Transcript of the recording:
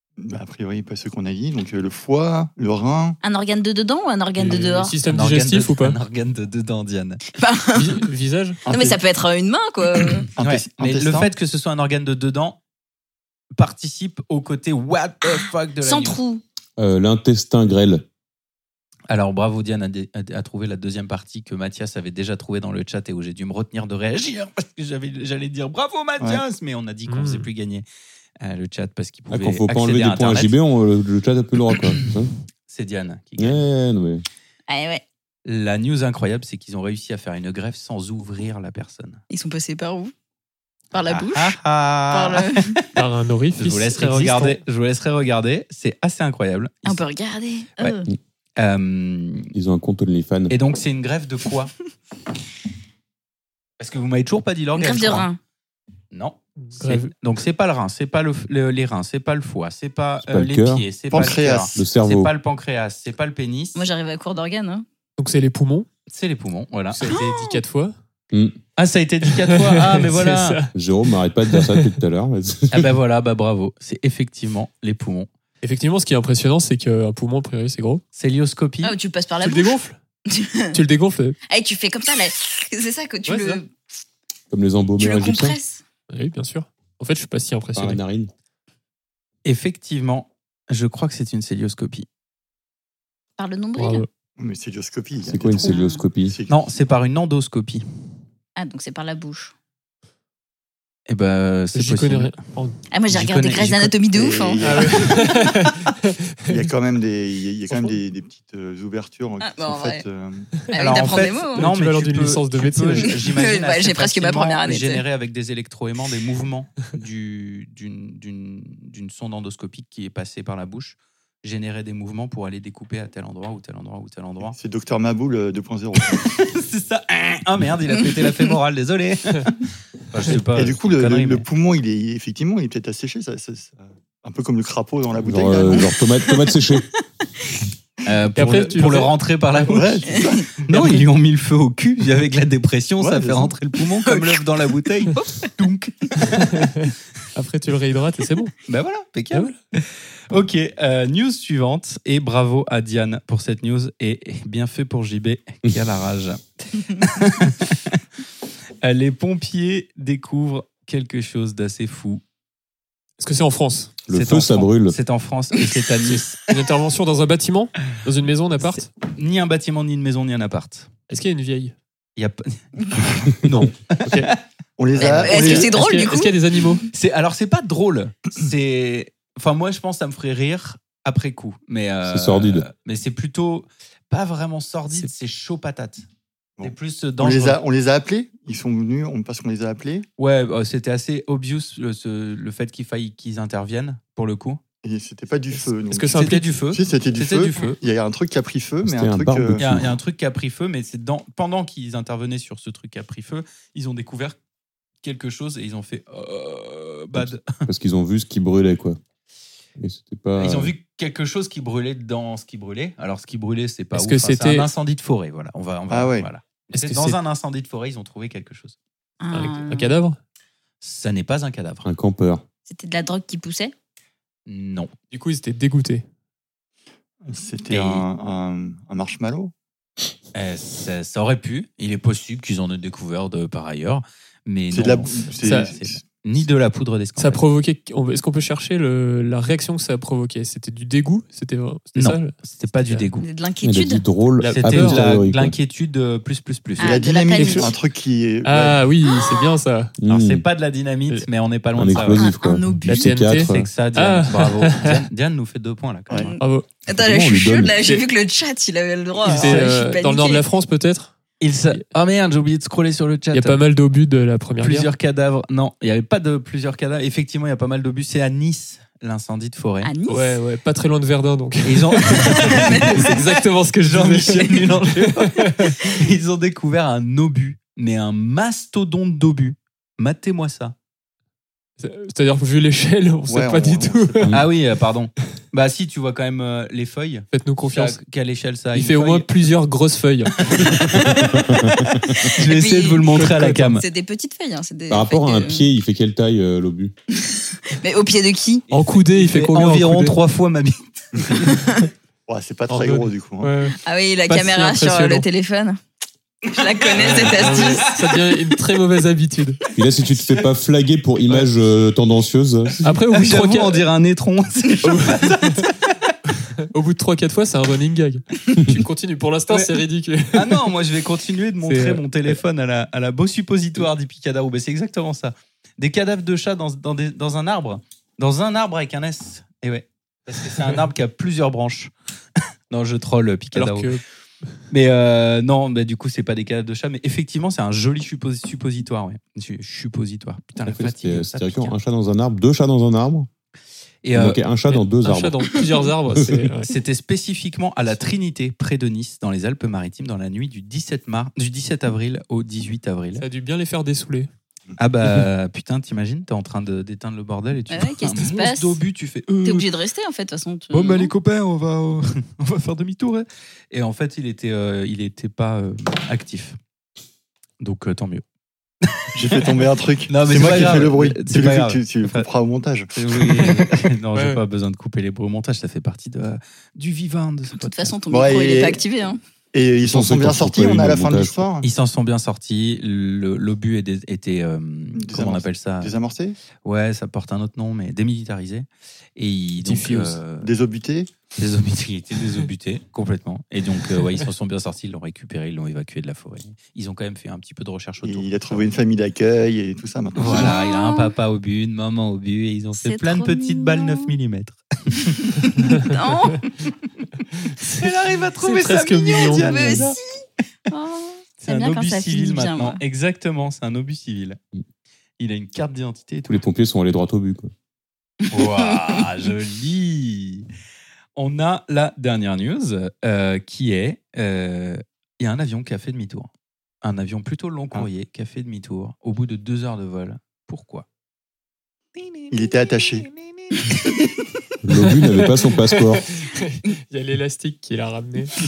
Bah, A priori, pas ceux qu'on a dit. Donc, euh, le foie, le rein. Un organe de dedans ou un organe Euh, de Le dehors Système Un organe digestif de- Ah, ou pas Un organe de dedans, Diane. Vi- Visage Non, mais ça peut être euh, une main, quoi. Intes- Ouais, mais le intestin. fait que ce soit un organe de dedans participe au côté what the fuck de la Sans news. trou. Euh, L'intestin grêle. Alors bravo Diane a, dé- a dé- a trouvé la deuxième partie que Mathias avait déjà trouvée dans le chat et où j'ai dû me retenir de réagir parce que j'avais- j'allais dire bravo Mathias, mais on a dit qu'on Mm. faisait plus gagner euh, le chat parce qu'il Mmh. Ah, pouvait quand faut pas enlever accéder des à points à Internet. JB, on- le, le chat a plus le droit, quoi. Hein C'est Diane qui gagne. Ouais, non, mais- Ah ouais. La news incroyable, c'est qu'ils ont réussi à faire une greffe sans ouvrir la personne. Ils sont passés par où Par la Ah, bouche ah, ah. Par le- Par un orifice. Je vous laisserai résistant. regarder. Je vous laisserai regarder. C'est assez incroyable. On peut regarder. Ouais. Oh. Euh, Ils ont un compte OnlyFans. Et donc, c'est une greffe de quoi Parce que vous m'avez toujours pas dit Une l'organe. greffe je de crois. rein. Non. C'est- Grève. Donc, c'est pas le rein, c'est pas le, le- les reins, c'est pas le foie, c'est pas, C'est euh, pas le les cœur. pieds, c'est pas le cœur, Pancréas. Le c'est cerveau. pas le pancréas, c'est pas le pénis, Moi, j'arrive à court d'organes. hein. Donc c'est les poumons. c'est les poumons. Voilà. Ça a été dit quatre fois. Ah, ça a été dit quatre fois. Ah, mais C'est voilà. ça. Jérôme, arrête pas de dire ça depuis tout à l'heure. mais- Ah, bah voilà, bah bravo. C'est effectivement les poumons. Effectivement, ce qui est impressionnant, c'est qu'un poumon, a priori, c'est gros. Célioscopie. Ah, tu le passes par la Tu le bouche. dégonfles Tu le dégonfles euh, Ah, et tu fais comme ça, là. C'est ça que tu Ouais, c'est ça. le, Comme les tu embaumeurs le égyptiens. compresses. Oui, bien sûr. En fait, je suis pas si Par la impressionné. narine. Effectivement, je crois que c'est une célioscopie. Par le Bravo. nombril. Mais c'est célioscopie. C'est quoi une trous. célioscopie Non, c'est par une endoscopie. Ah, donc c'est par la bouche. Eh ben, c'est J'y connais possible. rien. Oh, Ah, moi j'ai J'y regardé connais- Grey's j'y Anatomy de ouf. hein. Il y a- Ah ouais. il y a quand même des, il y a- il y a quand même des, des petites euh, ouvertures Ah, qui bah, en sont vrai. faites. euh, Ah, Alors, oui, en t'apprends fait, des mots. non, mais L'équivalent tu d'une peux- licence de tu médecine. peux, j- j'imagine. Bah, j'ai assez presque ma première facilement année, tu sais. Générer avec des électroaimants des mouvements du- d'une d'une- d'une sonde endoscopique qui est passée par la bouche, générer des mouvements pour aller découper à tel endroit ou tel endroit ou tel endroit. C'est Docteur Maboul euh, 2.0. C'est ça. Ah merde, il a pété la fémorale, désolé. Enfin, je sais pas. Et du coup, le, connerie, le- le mais- poumon, il est il- effectivement, il est peut-être asséché. Ça, ça- ça- un peu comme le crapaud dans la hein. bouteille. Genre, là, euh, non genre tomate, tomate séchée. Euh, pour après, le, tu pour le le fais- rentrer par la bouche. Ouais, c'est ça. Non, ils lui ont mis le feu au cul. Et Avec la dépression, Ouais, ça c'est fait ça. rentrer le poumon comme l'œuf dans la bouteille. Donc. Après, tu le réhydrates et c'est bon. Ben voilà, impeccable. Ok, euh, news suivante. Et bravo à Diane pour cette news. Et bien fait pour JB qui a la rage. Euh, Les pompiers découvrent quelque chose d'assez fou. Est-ce que c'est en France Le C'est feu, en ça Fran- brûle. C'est en France et c'est à Nice. Une intervention dans un bâtiment Dans une maison, un appart C'est- Ni un bâtiment, ni une maison, ni un appart. Est-ce qu'il y a une vieille Il Y a... pas- non. On les a. Eh, on Est-ce les- que c'est Est-ce drôle, qu'il y a- du coup Est-ce qu'il y a des animaux C'est alors c'est pas drôle. C'est enfin moi je pense que ça me ferait rire après coup. Mais euh, C'est sordide. Mais c'est plutôt pas vraiment sordide. C'est chaud patate. Bon. C'est plus euh, on dangereux. les a, on les a appelés. Ils sont venus. On parce qu'on les a appelés. Ouais, euh, c'était assez obvious le, ce- le fait qu'il faille qu'ils interviennent pour le coup. Et c'était pas du feu. donc. Est-ce que ça C'était implique du feu. Si, c'était du C'était feu. du feu. Il y a un truc qui a pris feu, mais C'était un un truc. barbecue. euh, Il y, a, il y a un truc qui a pris feu, mais c'est dans- pendant qu'ils intervenaient sur ce truc qui a pris feu, ils ont découvert quelque chose et ils ont fait euh, bad. Parce qu'ils ont vu ce qui brûlait, quoi. Et c'était pas. Ils ont vu quelque chose qui brûlait dans ce qui brûlait. Alors ce qui brûlait, c'est pas Est-ce ouf, que hein, c'est c'était- un incendie de forêt. Voilà, on va, on va- Ah ouais. voilà. Est-ce que dans c'est- un incendie de forêt, ils ont trouvé quelque chose. Ah, un, un cadavre Ça n'est pas un cadavre. Un campeur. C'était de la drogue qui poussait. Non. Du coup, ils étaient dégoûtés. C'était Et- un, un, un marshmallow. Euh, ça, ça aurait pu. Il est possible qu'ils en aient découvert de par ailleurs, mais C'est de non, la. c'est- Ça- c'est- ni de la poudre d'escampe. Ça a provoqué. on- Est-ce qu'on peut chercher le- la réaction que ça a provoqué C'était du dégoût C'était c'était Non. ça le- C'était pas du C'était- dégoût. De Il a dit l'inquiétude. drôle. La- a C'était peur. de la- posteriori, de Ah, quoi. l'inquiétude euh, plus plus plus. Ah, de la de la dynamite. panique. un truc qui est. ouais. Ah oui, c'est bien ça. Alors c'est Mmh. pas de la dynamite, mais on n'est pas loin Un de ça. explosif. ouais. explosif, quoi. Un obus. La Du C4, TNT, C'est que ça, Diane. Ah. Bravo. Diane, Diane nous fait deux points là. Quand même. Ouais. Bravo. Attends, là, Comment on je lui suis chaude, donne là. J'ai vu que le chat, il avait le droit. Ils Alors, étaient Ah, je suis euh, dans le paniquée. nord de la France, peut-être Il se- Oh merde, j'ai oublié de scroller sur le chat. Il y a pas mal d'obus de la première guerre. plusieurs cadavres. Non, il n'y avait pas de plusieurs cadavres. Effectivement, il y a pas mal d'obus. C'est à Nice, l'incendie de forêt. À Nice. Ouais, ouais, pas très loin de Verdun, donc. Et Ils ont c'est exactement ce que je disais. Jean-Michel Mélenchon. Ils ont découvert un obus, mais un mastodonte d'obus. Matez-moi ça. C'est-à-dire, vu l'échelle, on Ouais, sait pas on- du on tout. Ah oui, euh, pardon. Bah si, tu vois quand même euh, les feuilles. Faites-nous confiance. Ça, Quelle échelle ça a Il une fait au feuille moins plusieurs grosses feuilles. Je vais essayer de vous le montrer à la cam. C'est des petites feuilles. Hein. c'est des Par rapport à feuilles un de- pied, il fait quelle taille euh, l'obus Mais au pied de qui En coudée, il fait combien en Environ coudée trois fois ma bite. Ouais, c'est pas En très jaune. gros du coup. hein. Ouais. Ah oui, la Pas si caméra sur impressionnant. le téléphone. Je la connais, cette astuce. Ça devient une très mauvaise habitude. Et là, si tu te fais pas flaguer pour image euh, tendancieuse, Après, au bout de J'avoue, trois, on quatre- dirait un étron. C'est chaud. au bout de 3-4 fois, c'est un running gag. tu continues. Pour l'instant, Ouais. c'est ridicule. ah non, moi je vais continuer de C'est, montrer euh, mon téléphone à la, à la beau suppositoire d'Hippie Cadavre. Ben, c'est exactement ça. Des cadavres de chats dans, dans, des- dans un arbre. Dans un arbre avec un S. Et ouais. Parce que c'est un arbre qui a plusieurs branches. non, je troll Picadao. Alors que Mais euh, non, bah, du coup, c'est pas des cadavres de chats. Mais effectivement, c'est un joli suppo- suppositoire. Ouais. Su- Suppositoire. Putain, la en fait, fatigue. c'était euh, ça c'était pique, directement hein. un chat dans un arbre, deux chats dans un arbre. Et, euh, Donc un chat dans deux un arbres. chat dans plusieurs arbres, c'est. ouais. C'était spécifiquement à la Trinité, près de Nice, dans les Alpes-Maritimes, dans la nuit du 17, mars, du 17 avril au 18 avril. Ça a dû bien les faire dessouler. Ah bah putain, t'imagines, t'es en train de- d'éteindre le bordel et tu Bah Ouais, vois qu'est-ce un qui se monstre passe d'obus, tu fais. euh, T'es obligé de rester, en fait, de toute façon. tu- Bon bah les copains, on va euh, on va faire demi-tour. hein. Et en fait, il était euh, il était pas euh, actif. Donc euh, tant mieux. J'ai fait tomber un truc. Non, mais C'est c'est moi pas qui ai fait grave. le bruit. C'est Tu le pas fais- grave. Tu, tu le Enfin- couperas au montage. non, Ouais, j'ai ouais. pas besoin de couper les bruits au montage, ça fait partie de, du vivant de ce De toute podcast. façon, ton Ouais, micro, il et- est pas activé. Hein. Et ils s'en Pour ceux sont bien qui ont sortis, pas eu on a dans la le fin de montage, l'histoire. Ils s'en sont bien sortis. Le- L'obus est dé- était. euh, comment on appelle ça Désamorcés Ouais, ça porte un autre nom, mais démilitarisé. Et ils. donc, Diffuse. euh, Désobutés Désobuté, il était désobuté complètement. Et donc, euh, ouais, ils s'en sont bien sortis, ils l'ont récupéré, ils l'ont évacué de la forêt. Ils ont quand même fait un petit peu de recherche Et autour. Il a trouvé une famille d'accueil et tout ça maintenant. Voilà, il a un papa au but, une maman au but, et ils ont fait Ah. C'est plein de trop petites balles 9 mignon. mm. Non, Elle arrive à trouver ça presque mignon, mignon. Diane. Bah. mais Voilà. si. Oh, J'aime bien quand ça finit bien. moi. Exactement, c'est un obus civil. Il a une carte d'identité et tout. Tous les pompiers sont allés droit au but. Quoi. Ouah, joli On a la dernière news euh, qui est euh, il y a un avion qui a fait demi-tour. Un avion plutôt long courrier qui a fait demi-tour au bout de deux heures de vol. Pourquoi Il était attaché. L'obus n'avait pas son passeport. Il y a l'élastique qui l'a ramené.